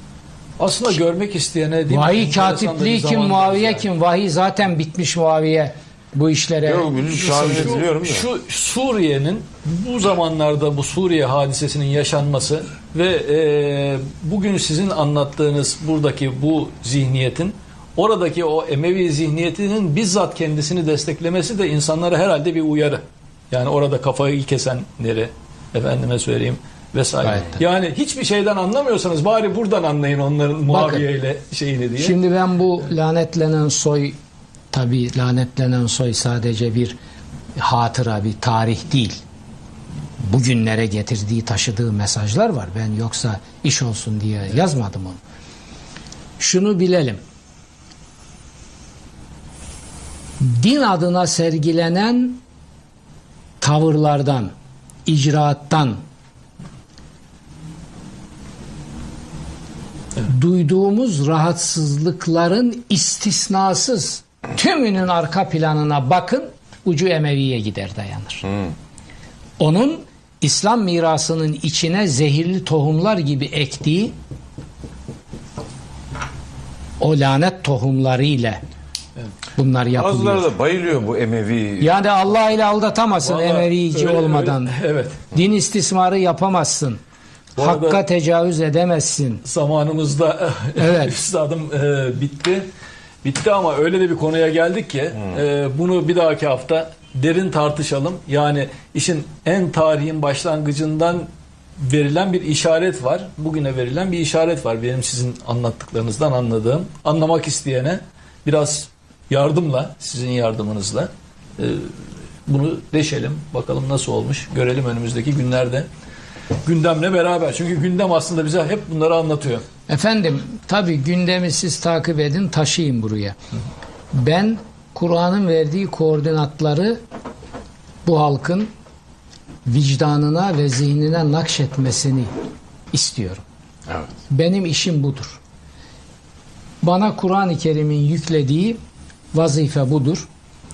Aslında görmek isteyene değil? Vahiy katipliği kim, Muaviye yani. kim? Vahiy zaten bitmiş Muaviye bu işlere. Yok, Şu, ediliyorum da. şu Suriye'nin bu zamanlarda bu Suriye hadisesinin yaşanması ve e, bugün sizin anlattığınız buradaki bu zihniyetin oradaki o Emevi zihniyetinin bizzat kendisini desteklemesi de insanlara herhalde bir uyarı. Yani orada kafayı kesenleri efendime söyleyeyim vesaire. Gayet. Yani hiçbir şeyden anlamıyorsanız bari buradan anlayın onların Muaviye ile şeyini diye. Şimdi ben bu lanetlenen soy tabi lanetlenen soy sadece bir hatıra, bir tarih değil. Bugünlere getirdiği, taşıdığı mesajlar var. Ben yoksa iş olsun diye yazmadım onu. Şunu bilelim. Din adına sergilenen tavırlardan, icraattan, duyduğumuz rahatsızlıkların istisnasız tümünün arka planına bakın ucu Emevi'ye gider dayanır. Onun İslam mirasının içine zehirli tohumlar gibi ektiği o lanet tohumlarıyla bunlar yapılıyor. Bazıları da bayılıyor bu Emevi. Yani Allah ile aldatamazsın Vallahi Emevici öyle- olmadan. öyle- evet. Din istismarı yapamazsın. Bu Hakka tecavüz edemezsin. zamanımızda Evet. üstadım e, bitti. Bitti ama öyle de bir konuya geldik ki e, bunu bir dahaki hafta derin tartışalım. Yani işin en tarihin başlangıcından verilen bir işaret var. Bugüne verilen bir işaret var. Benim sizin anlattıklarınızdan anladığım. Anlamak isteyene biraz yardımla, sizin yardımınızla e, bunu deşelim. Bakalım nasıl olmuş. Görelim önümüzdeki günlerde. Gündemle beraber. Çünkü gündem aslında bize hep bunları anlatıyor. Efendim tabi gündemi siz takip edin taşıyın buraya. Ben Kur'an'ın verdiği koordinatları bu halkın vicdanına ve zihnine nakşetmesini istiyorum. Evet. Benim işim budur. Bana Kur'an-ı Kerim'in yüklediği vazife budur.